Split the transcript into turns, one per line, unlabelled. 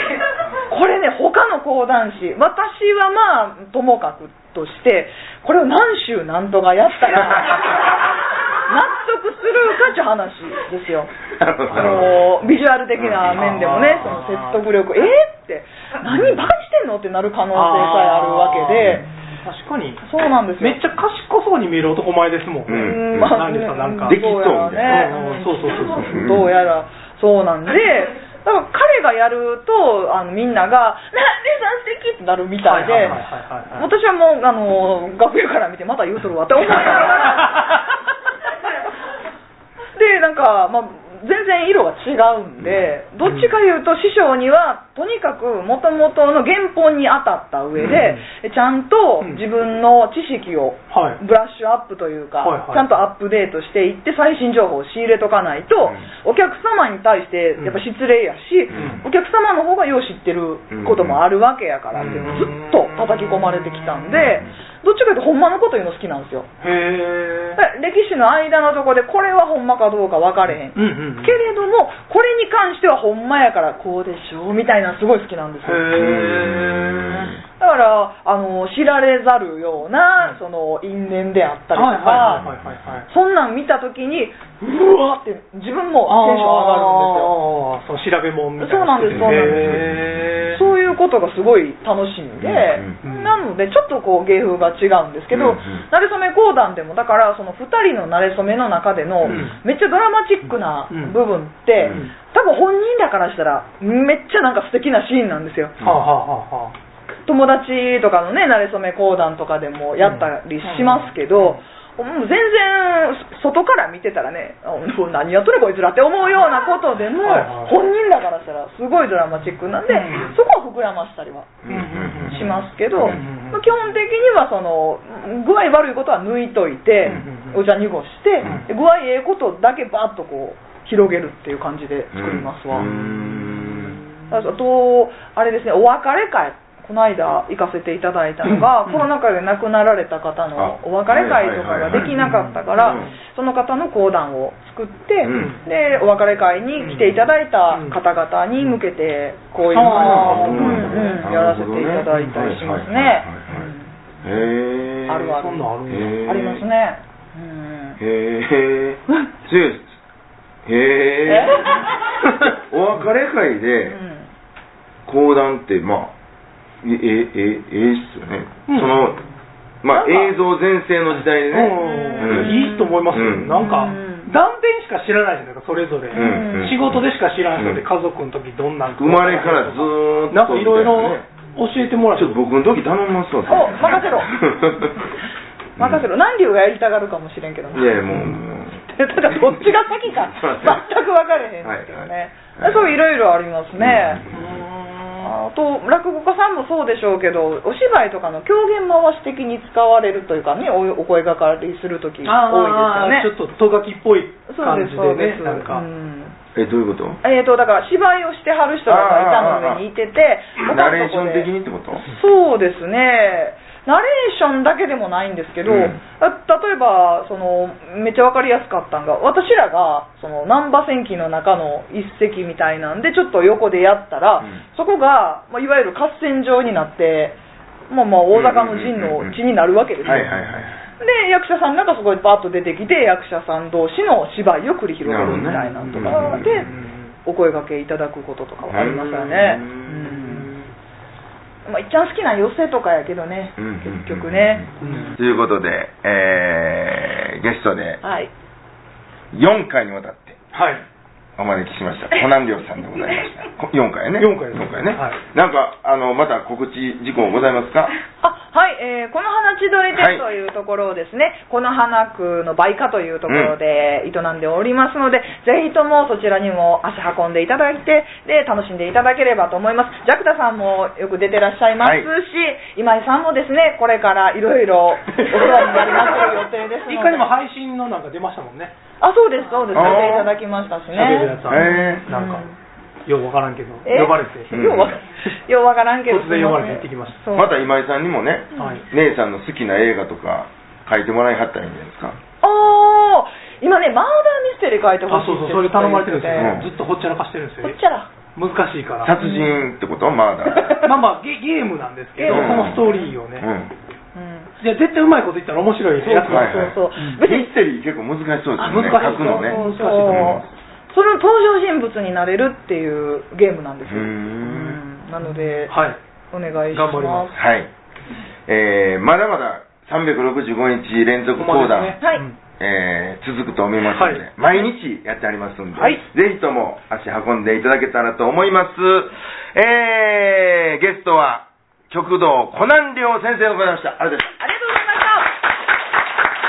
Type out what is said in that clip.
これね他の講談師私はまあともかくとしてこれを何週何とかやった ら納得するかって話ですよ
なるほど
あのビジュアル的な面でもね、そ
あ
の
ー
説得力、えー、って、何、バカにしてんのってなる可能性さえあるわけで、
あー確かに
そうなんですよ
めっちゃ賢そうに見える男前ですもんね、
うん
う
ま
何ですかなんか
できそうみたい
なうん
ど
そううそうそうそう
うん
どうやらそうなんで、だから彼がやると、あのみんなが、なんでさん素敵ってなるみたいで
はいはいはいはいはい
私はもう、あの楽屋から見て、また言うとるわって思いなが ら。で、なんか、まあ、全然色が違うんで、どっちかいうと師匠には、とにかく元々の原本に当たった上で、ちゃんと自分の知識を
はい
ブラッシュアップというか、
はいはい
ちゃんとアップデートしていって最新情報を仕入れとかないと、お客様に対してやっぱ失礼やし、
うん
お客様の方がよう知ってることもあるわけやからっていうのをずっと叩き込まれてきたんで、どっちかというとほんまのこと言うの好きなんですよ。
へえ
歴史の間のとこでこれはほんまかどうか分かれへん、
うんうんうん
けれどもこれに関してはほんまやからこうでしょうみたいなのすごい好きなんですよ
へえ
だからあの知られざるようなその因縁であったりと
はいはい
か
はいはいはい
そんなん見た時にうわーって自分もテンション上がるんですよ
あーそう調べ物みたいな
そうなんですそうなんです
へー
そういうことがすごい楽しみで、
うん
うん
なのでちょっとこう芸風が違うんですけ
うんう
ど、
ん
なれそめ講談でもだからその2人のなれそめの中での
ん
めっちゃドラマチックな
うん
部分って、
うん
多分本人だからしたらめっちゃなんか素敵なシーンなんですよ。
はあはあはあはあ
友達とかのね馴れ初め講談とかでもやったりしますけど、もう全然外から見てたらねあもう何やっとるこいつらって思うようなことでも
はいはい
本人だからしたらすごいドラマチックなんで
うん
そこは膨らましたりは
うんうんうん
しますけど、
うんうんうん
まあ基本的にはその具合悪いことは抜いといて
うんうん
お
うん
茶濁して
うん
で具合ええことだけバッとこう広げるっていう感じで作りますわ。
うん
あと、あれですね、お別れ会、この間行かせていただいたのが、
うん
コロナ禍で亡くなられた方のお別れ会とかができなかったか
はいはいはいはい
ら、その方の講談を作って、
うん
で、お別れ会に来ていただいた方々に向けて、こういう
あ
のを、う
ー
ん
なるほどね
うんやらせていただいたりしますね。
へえ。
あるある
そんなんあるんだ
へえ
ありますね。うん
へえ。 せやへえ
え。
お別れ会
う
で
ん
講談ってまあえええええっすよね。
うん
そのま
な
あ
んか
映像全盛の時代でね。
うん
うん
いいと思いますよ、
うん
なんか
うん
断片しか知らないじゃないですかそれぞれ、
うんうん
仕事でしか知らない人で、
うん
家族の時どんなん
生まれからずーっと
なんかいろいろ教えてもらっ
ち
て
ょっと僕の時頼みますわ。
お任せろ任せ
ろ。
ろ、何流がやりたがるかもしれんけど ね
いやいやもうもう。
ただどっちが先か全く分かれへんですけどね、
はいはい
そういろいろありますね、
うーん
あと落語家さんもそうでしょうけどお芝居とかの狂言回し的に使われるというかねおお声がかりする時多いですよね
あーちょっとトガキっぽい
そう
感
で
じ
すそう
で
で
ね
す
なんか、
うん
えどういうこと？
えー、とだから芝居をしてはる人が板の上にいてて
ナレーション的に
に
ってこと？
そうですねナレーションだけでもないんですけど、
うん
あ例えばそのめっちゃ分かりやすかったんが私らがその難波戦記の中の一席みたいなんでちょっと横でやったら、
うん
そこが、まあ、いわゆる合戦場になって、まあ、まあ大阪の陣の地になるわけですよ、
はいはいはい。
で役者さんなんかそこにバーッと出てきて役者さん同士の芝居を繰り広げるみたいなのとか
なるほどね
で
う
お声掛けいただくこととかはありますよね。
う
うん
ん
まあ、いっちゃん好きな寄せとかやけどね、
うんうんうん
結局ね。
うん
ということで、えーゲストで
はい。
4回にわたって
はい
おお招きしましたコナンリョウさんでございました こ4回ね
4回です
四回ね、
はい
なんかあのまた告知事項ございますか
あはい、えーこの花千鳥
は
店
い
というところをですね、この花区の梅花というところで営んでおりますので、ぜひともそちらにも足運んでいただいてで楽しんでいただければと思いますジャクタさんもよく出てらっしゃいますし、
はい
今井さんもですねこれからいろいろお世話になりますという予定ですので
一回でも配信のなんか出ましたもんね
あそうですそうです
あー
出ていただきましたし
喋るや
ね
つは
へー
なんかようわからんけど
え
呼ばれて
うん
ようわようわからんけど
突然呼ばれて行ってきました
そう
また今井さんにもね、
はい
姉さんの好きな映画とか書いてもらいはったらいいんじゃないですか
あー今ねマーダーミステリー書いてほ
あ
しい
そうそうそれ
って言って
頼まれてるんで
うん
すよ、ずっとほっちゃらかしてるんです
こ
よ
っちゃら
難しいから
殺人ってことまだ、
まあ まあゲゲームなんですけ
う
ど、
ん
そのストーリーを
う
ね、
ん、
うん
いや絶対うまいこと言ったら面白いやつ
そう
なんですよ
そう
ミ
別に
ステリー結構難しそうですよね
あ難しい
書くのね
そうそう
難しいと
思う
その登場人物になれるっていうゲームなんですよ
うーん
うんなので、
はい
お願いし
頑
ます
張ります
はいえー、まだまだ365日連続講談、
ここまでですね
はい
うん
えー続くと思いますので、毎日やってありますんで、
はい
ぜひとも足運んでいただけたらと思います、えー、ゲストは極道コナン亮先生でございましたありがとうございました
ありがとうございま